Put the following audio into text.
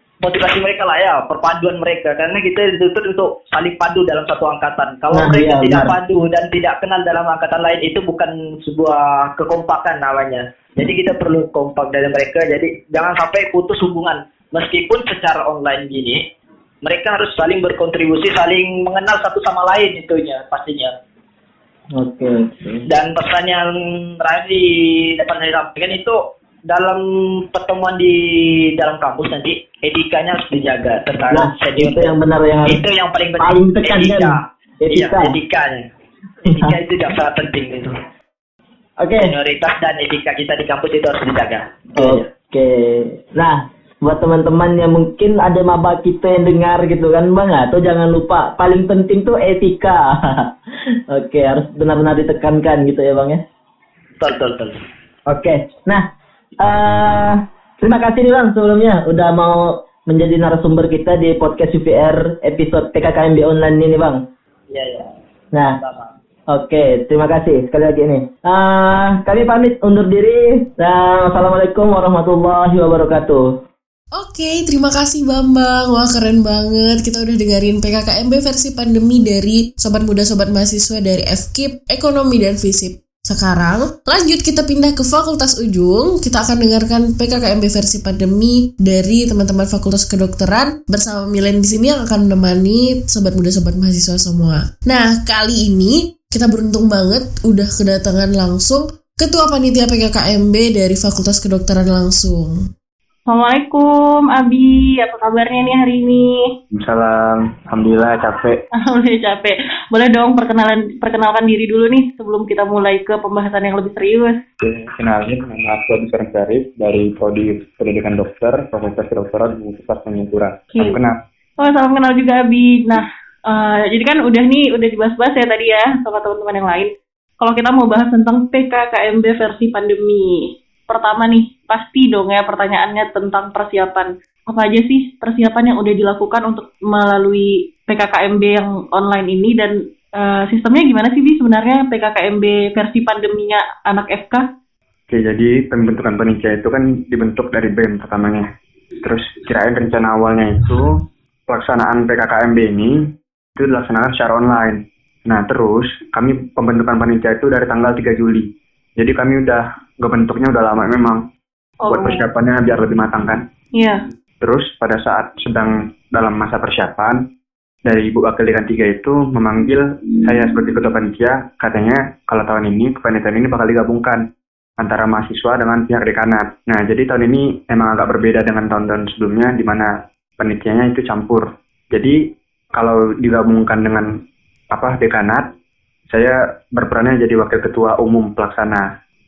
motivasi mereka lah ya, perpaduan mereka. Karena kita dituntut untuk saling padu dalam satu angkatan. Kalau Nah, mereka iya, tidak benar. padu dan tidak kenal dalam angkatan lain, itu bukan sebuah kekompakan namanya. Jadi kita perlu kompak dari mereka. Jadi jangan sampai putus hubungan. Meskipun secara online gini, mereka harus saling berkontribusi, saling mengenal satu sama lain itunya pastinya. Oke oke. Dan pesan yang terakhir di dapat saya sampaikan itu dalam pertemuan di dalam kampus nanti etikanya harus dijaga tentang Nah senior. itu yang benar yang itu yang paling penting. paling etika. Etika. Iya. Etika itu yang sangat penting itu. Oke. Senioritas dan etika kita di kampus itu harus dijaga. Oke. Nah, buat teman-teman yang mungkin ada maba kita yang dengar gitu kan bang, atau jangan lupa paling penting tuh etika. Oke, harus benar-benar ditekankan gitu ya bang ya. Betul, betul, betul. Oke. Nah, eh terima kasih nih bang sebelumnya udah mau menjadi narasumber kita di podcast UPR episode PKKMB online ini bang. Iya, iya. Nah. Oke, terima kasih sekali lagi nih. Ah, kami pamit undur diri. Dan wassalamualaikum warahmatullahi wabarakatuh. Oke, terima kasih Bambang. Wah, keren banget. Kita udah dengerin PKKMB versi pandemi dari sobat muda sobat mahasiswa dari FKIP, Ekonomi dan Fisip. Sekarang, lanjut kita pindah ke Fakultas Ujung. Kita akan dengarkan PKKMB versi pandemi dari teman-teman Fakultas Kedokteran bersama Milen di sini yang akan menemani sobat muda sobat mahasiswa semua. Nah, kali ini kita beruntung banget udah kedatangan langsung Ketua Panitia PKKMB dari Fakultas Kedokteran langsung. Assalamualaikum Abi, apa kabarnya nih hari ini? Salam, alhamdulillah capek. Alhamdulillah capek. Boleh dong perkenalan perkenalkan diri dulu nih sebelum kita mulai ke pembahasan yang lebih serius. Oke, kenalin nama aku Abi Sarang Syarif dari Prodi Pendidikan Dokter, Fakultas Kedokteran Universitas Tanjung Oke. Salam kenal. Oh salam kenal juga Abi. Nah, eh, jadi kan udah nih udah dibahas-bahas ya tadi ya sama teman-teman yang lain. Kalau kita mau bahas tentang PKKMB versi pandemi, pertama nih pasti dong ya pertanyaannya tentang persiapan. Apa aja sih persiapan yang udah dilakukan untuk melalui PKKMB yang online ini dan eh, sistemnya gimana sih Bi sebenarnya PKKMB versi pandeminya anak FK? Oke, jadi pembentukan panitia itu kan dibentuk dari BEM pertamanya. Terus kirain rencana awalnya itu pelaksanaan PKKMB ini itu dilaksanakan secara online. Nah, terus kami pembentukan panitia itu dari tanggal 3 Juli. Jadi kami udah bentuknya udah lama memang buat Oh. persiapannya biar lebih matang kan. Iya. Terus pada saat sedang dalam masa persiapan, dari Ibu Wakil Dekan 3 itu memanggil saya sebagai ketua panitia, katanya kalau tahun ini kepanitiaan ini bakal digabungkan antara mahasiswa dengan pihak dekanat. Nah, jadi tahun ini emang agak berbeda dengan tahun-tahun sebelumnya di mana panitianya itu campur. Jadi kalau digabungkan dengan apa dekanat, saya berperannya jadi wakil ketua umum pelaksana.